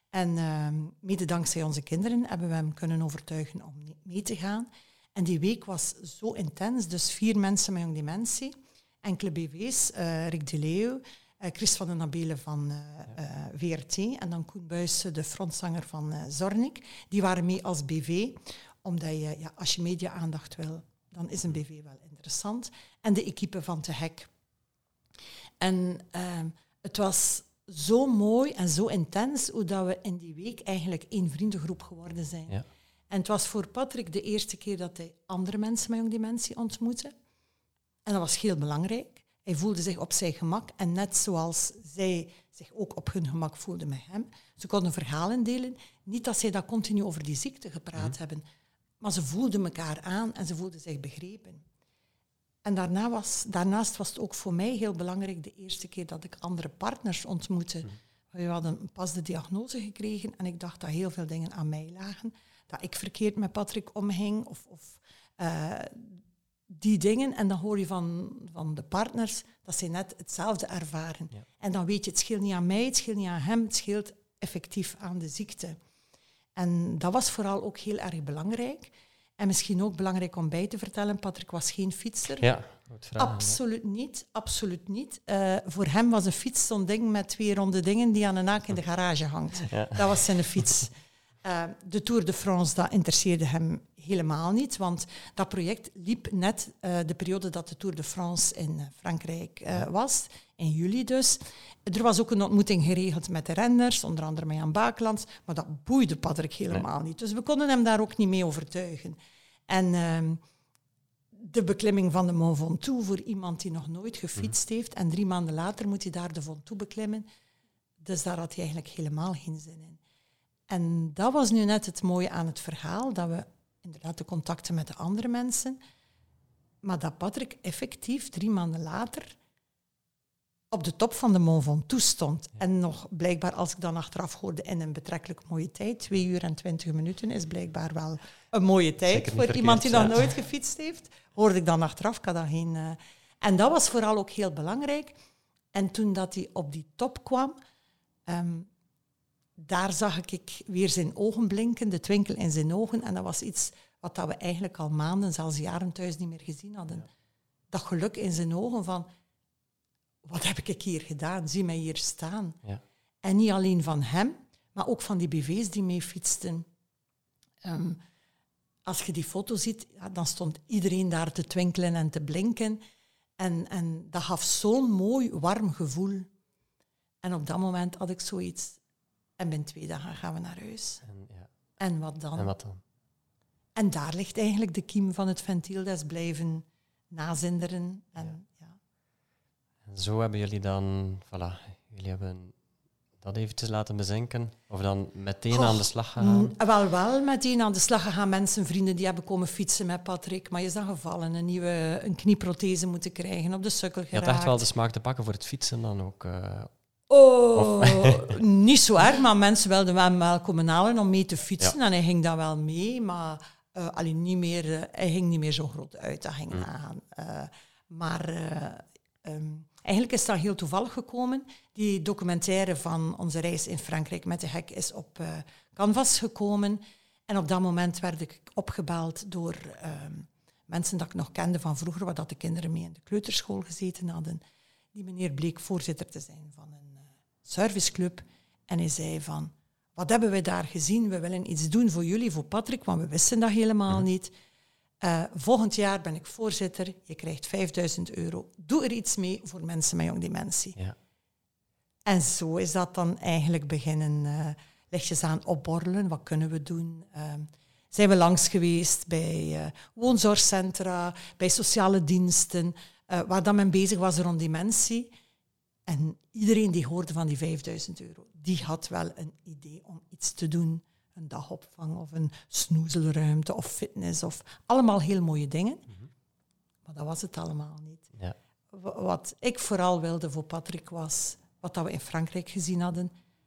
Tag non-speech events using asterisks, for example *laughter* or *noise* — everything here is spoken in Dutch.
En uh, mede dankzij onze kinderen hebben we hem kunnen overtuigen om mee te gaan. En die week was zo intens, dus vier mensen met jong dementie, enkele BV's, uh, Rick de Leeuw, uh, Chris van den Nabele van ja. VRT en dan Koen Buijsen, de frontzanger van Zornik. Die waren mee als BV, omdat je, ja, als je media-aandacht wil, dan is een BV wel interessant. En de equipe van Te Hek. En ehm, het was zo mooi en zo intens hoe dat we in die week eigenlijk één vriendengroep geworden zijn. Ja. En het was voor Patrick de eerste keer dat hij andere mensen met jong dementie ontmoette. En dat was heel belangrijk. Hij voelde zich op zijn gemak en net zoals zij zich ook op hun gemak voelden met hem. Ze konden verhalen delen. Niet dat zij dat continu over die ziekte gepraat mm. hebben, maar ze voelden elkaar aan en ze voelden zich begrepen. En daarna was, daarnaast was het ook voor mij heel belangrijk de eerste keer dat ik andere partners ontmoette. Mm. We hadden pas de diagnose gekregen en ik dacht dat heel veel dingen aan mij lagen. Dat ik verkeerd met Patrick omhing of, of uh, die dingen. En dan hoor je van, van de partners dat ze net hetzelfde ervaren. Ja. En dan weet je, het scheelt niet aan mij, het scheelt niet aan hem, het scheelt effectief aan de ziekte. En dat was vooral ook heel erg belangrijk. En misschien ook belangrijk om bij te vertellen, Patrick was geen fietser. Ja, vragen, absoluut niet, absoluut niet. Uh, voor hem was een fiets zo'n ding met twee ronde dingen die aan een haak in de garage hangt. Ja. Dat was zijn fiets. Uh, de Tour de France, dat interesseerde hem helemaal niet, want dat project liep net uh, de periode dat de Tour de France in Frankrijk was, in juli dus. Er was ook een ontmoeting geregeld met de renners, onder andere met Jan Baaklands, maar dat boeide Patrick helemaal niet. Dus we konden hem daar ook niet mee overtuigen. En ehm, de beklimming van de Mont Ventoux voor iemand die nog nooit gefietst heeft en drie maanden later moet hij daar de Ventoux beklimmen, dus daar had hij eigenlijk helemaal geen zin in. En dat was nu net het mooie aan het verhaal, dat we inderdaad de contacten met de andere mensen, maar dat Patrick effectief drie maanden later op de top van de Mont Ventoux stond. En nog blijkbaar, als ik dan achteraf hoorde, in een betrekkelijk mooie tijd, twee uur en twintig minuten is blijkbaar wel een mooie tijd voor iemand die nog nooit gefietst heeft. Hoorde ik dan achteraf, kan dat geen... Uh... En dat was vooral ook heel belangrijk. En toen dat hij op die top kwam, ehm, daar zag ik weer zijn ogen blinken, de twinkel in zijn ogen. En dat was iets wat dat we eigenlijk al maanden, zelfs jaren thuis niet meer gezien hadden. Dat geluk in zijn ogen van wat heb ik hier gedaan? Zie mij hier staan. Ja. En niet alleen van hem, maar ook van die BV's die mee fietsten. Ehm, als je die foto ziet, ja, dan stond iedereen daar te twinkelen en te blinken. En, en dat gaf zo'n mooi, warm gevoel. En op dat moment had ik zoiets. En binnen twee dagen gaan we naar huis. En, ja. en wat dan? En wat dan? En daar ligt eigenlijk de kiem van het ventiel. Dat is blijven nazinderen. En zo hebben jullie dan, voilà, jullie hebben dat eventjes laten bezinken? Of dan meteen aan de slag gegaan? Mm, wel, wel meteen aan de slag gegaan. Mensen, vrienden, die hebben komen fietsen met Patrick. Maar je is dan gevallen, een nieuwe een knieprothese moeten krijgen, op de sukkel geraakt. Je had echt wel de smaak te pakken voor het fietsen dan ook? Uh, oh, *laughs* niet zo erg, maar mensen wilden hem wel komen halen om mee te fietsen. En hij ging dan wel mee, maar uh, alleen niet meer, uh, hij ging niet meer zo groot uitdaging mm. aan. maar... Um, Eigenlijk is dat heel toevallig gekomen. Die documentaire van onze reis in Frankrijk met de hek is op uh, Canvas gekomen. En op dat moment werd ik opgebeld door ehm, mensen dat ik nog kende van vroeger, waar dat de kinderen mee in de kleuterschool gezeten hadden. Die meneer bleek voorzitter te zijn van een uh, serviceclub. En hij zei van, wat hebben we daar gezien? We willen iets doen voor jullie, voor Patrick, want we wisten dat helemaal mhm. niet. Uh, volgend jaar ben ik voorzitter, je krijgt 5000 euro. Doe er iets mee voor mensen met jong dementie. Ja. En zo is dat dan eigenlijk beginnen uh, lichtjes aan opborrelen. Wat kunnen we doen? Uh, zijn we langs geweest bij uh, woonzorgcentra, bij sociale diensten, waar dan men bezig was rond dementie. En iedereen die hoorde van die 5000 euro, die had wel een idee om iets te doen een dagopvang of een snoezelruimte of fitness of allemaal heel mooie dingen. Mhm. Maar dat was het allemaal niet. Ja. Wat ik vooral wilde voor Patrick was, wat dat we in Frankrijk gezien hadden,